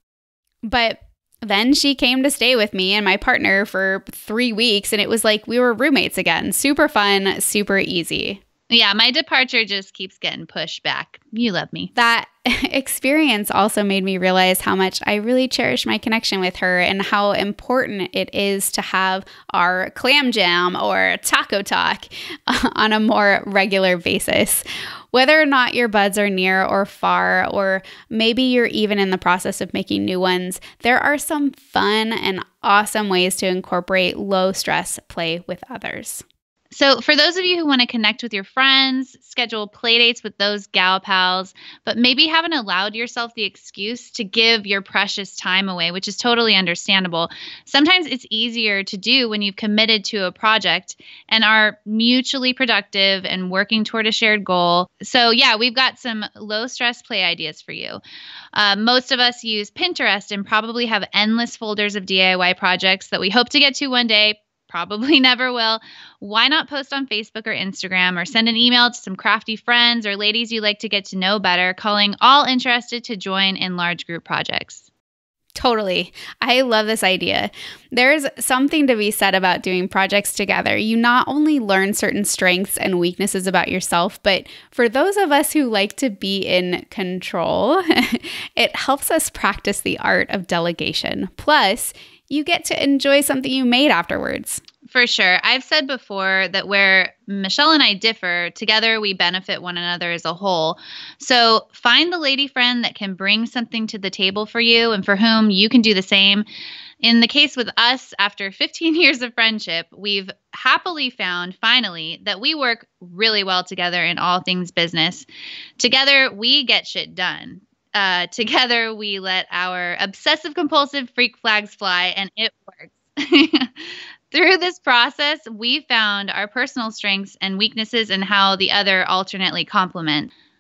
but then she came to stay with me and my partner for three weeks, and it was like we were roommates again. Super fun, super easy. Yeah, my departure just keeps getting pushed back. You love me. That experience also made me realize how much I really cherish my connection with her and how important it is to have our clam jam or taco talk on a more regular basis. Whether or not your buds are near or far, or maybe you're even in the process of making new ones, there are some fun and awesome ways to incorporate low stress play with others. So, for those of you who want to connect with your friends, schedule playdates with those gal pals, but maybe haven't allowed yourself the excuse to give your precious time away, which is totally understandable. Sometimes it's easier to do when you've committed to a project and are mutually productive and working toward a shared goal. So, yeah, we've got some low stress play ideas for you. Uh, most of us use Pinterest and probably have endless folders of DIY projects that we hope to get to one day probably never will, why not post on Facebook or Instagram or send an email to some crafty friends or ladies you like to get to know better, calling all interested to join in large group projects? Totally. I love this idea. There's something to be said about doing projects together. You not only learn certain strengths and weaknesses about yourself, but for those of us who like to be in control, it helps us practice the art of delegation. Plus, you get to enjoy something you made afterwards. For sure. I've said before that where Michelle and I differ, together we benefit one another as a whole. So find the lady friend that can bring something to the table for you and for whom you can do the same. In the case with us, after 15 years of friendship, we've happily found finally that we work really well together in all things business. Together, we get shit done. Uh, together, we let our obsessive compulsive freak flags fly, and it works. Through this process, we found our personal strengths and weaknesses and how the other alternately complement.